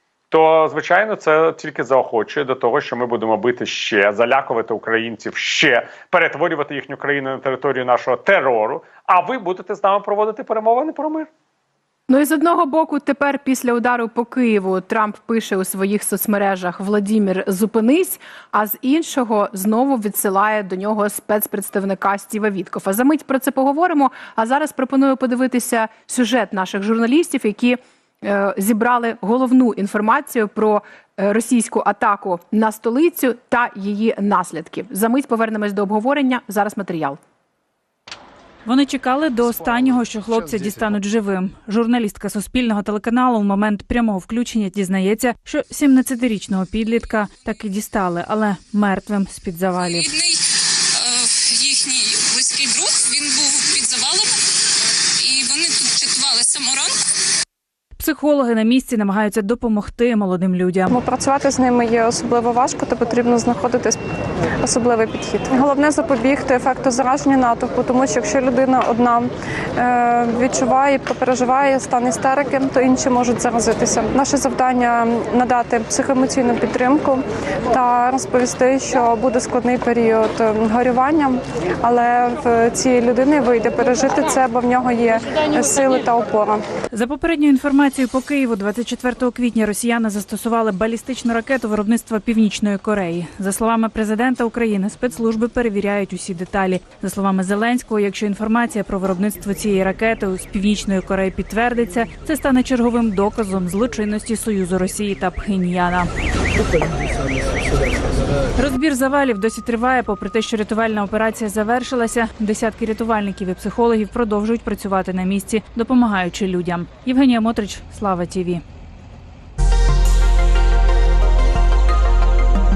то звичайно це тільки заохочує до того, що ми будемо бити ще, залякувати українців ще, перетворювати їхню країну на територію нашого терору. А ви будете з нами проводити перемовини про мир. Ну і з одного боку, тепер після удару по Києву Трамп пише у своїх соцмережах Владімір, зупинись. А з іншого знову відсилає до нього спецпредставника Стіва Віткофа. За мить про це поговоримо. А зараз пропоную подивитися сюжет наших журналістів, які е, зібрали головну інформацію про е, російську атаку на столицю та її наслідки. За мить повернемось до обговорення. Зараз матеріал. Вони чекали до останнього, що хлопця дістануть живим. Журналістка суспільного телеканалу в момент прямого включення дізнається, що 17-річного підлітка таки дістали, але мертвим з під завалів. Рідний е, їхній близький друг він був під завалом, і вони тут чатували з. Психологи на місці намагаються допомогти молодим людям. Працювати з ними є особливо важко, то потрібно знаходити особливий підхід. Головне запобігти ефекту зараження натовпу, тому що якщо людина одна відчуває, попереживає стан істерики, то інші можуть заразитися. Наше завдання надати психоемоційну підтримку та розповісти, що буде складний період е, горювання, але в цієї людини вийде пережити це, бо в нього є сили та опора. За попередньою інформацією по Києву, 24 квітня росіяни застосували балістичну ракету виробництва Північної Кореї. За словами президента України, спецслужби перевіряють усі деталі. За словами Зеленського, якщо інформація про виробництво цієї ракети з Північної Кореї підтвердиться, це стане черговим доказом злочинності Союзу Росії та Пхеньяна. Розбір завалів досі триває. Попри те, що рятувальна операція завершилася, десятки рятувальників і психологів продовжують працювати на місці, допомагаючи людям. Євгенія Мотрич, Слава Тіві.